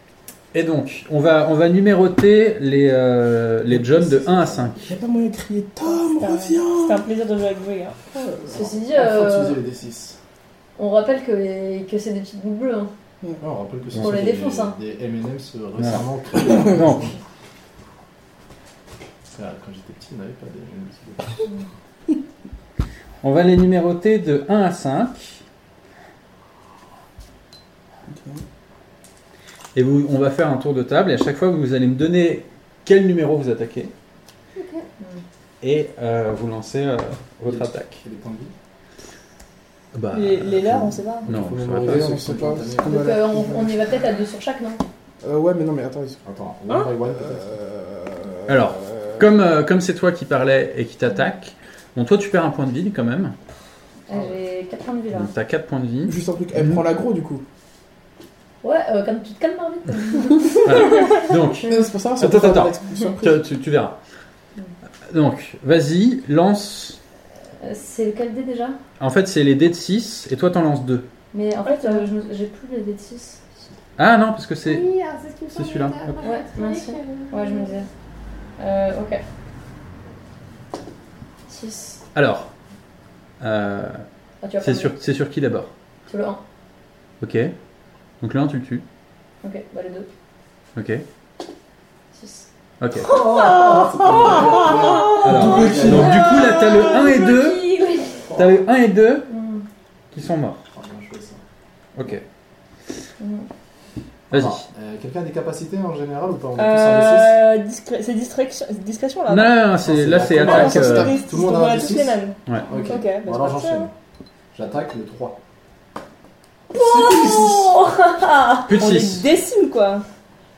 Et donc, on va, on va numéroter les, euh, les John de 1 à 5. Y'a pas moyen de crier Oh, C'était un- Tom, C'était reviens un plaisir de jouer avec vous, les gars. Ceci dit, Il faut euh, utiliser les D6. on rappelle que, les- que c'est des petites boules bleues. hein. Ah, on rappelle que ce On sont les des, défonce, hein. des M&M's euh, récemment créés. Non. Ah, Quand j'étais petit, on n'avait pas des M&M's. On va les numéroter de 1 à 5. Et vous, on va faire un tour de table. Et à chaque fois, vous allez me donner quel numéro vous attaquez. Et euh, vous lancez euh, votre attaque. Et les points de vie Bah, Les, les leurs, on sait pas. Non, Faut ça va mémoriser. pas. Ouais, on sait pas. c'est qu'on Donc a la- euh, on, on y va peut-être à deux sur chaque, non Euh, ouais, mais non, mais attends. ils- Attends, hein one by one peut-être Euh, Alors, euh, Comme euh, comme c'est toi qui parlais et qui t'attaque, bon, toi tu perds un point de vie quand même. Ah, J'ai 4 points de vie là. Donc t'as 4 points de vie. Juste un truc, elle prend l'agro du coup. Ouais, euh, comme tu te calmes hein, vite. Donc, Non, C'est pour ça, c'est Attends, pour faire attends. de l'ex- surprise. tu, tu- tu verras. Donc, vas-y, lance. Euh, c'est lequel dé déjà En fait, c'est les dés de 6 et toi t'en lances 2. Mais en fait, euh, je me- j'ai plus les dés de 6. Ah non, parce que c'est. Oui, alors, c'est ce qui me c'est semblait celui-là. dire. Hop. Voilà, Ouais, c'est vrai merci. que- Ouais, je me disais. Euh, ok. 6. Alors, euh, Ah, tu vas c'est prendre sur, c'est sur qui d'abord Sur le 1. Ok. Donc le 1, tu le tues. Ok, bah les deux. Ok. 6. Ok. Ah Ah, Alors, Double donc du kill. coup, Euh, là, t'as le 1 et 2. T'as le 1 et 2 Hmm. qui sont morts. Ah, bien joué, ça. Ok. Vas-y. Alors, euh, Quelqu'un a des capacités en général ou pas On est tous Euh, discré- c'est distraction, c'est discrétion là. Non, non, non, c'est- là, c'est Ah, Ah, attaque. c'est euh, touriste, tout le monde on a un a D6. tous les mêmes. en Ok, D6 bah, Ok, c'est Bon, alors parti, j'enchaîne. hein. J'attaque le 3. Oh Plus de on 6. les décime quoi.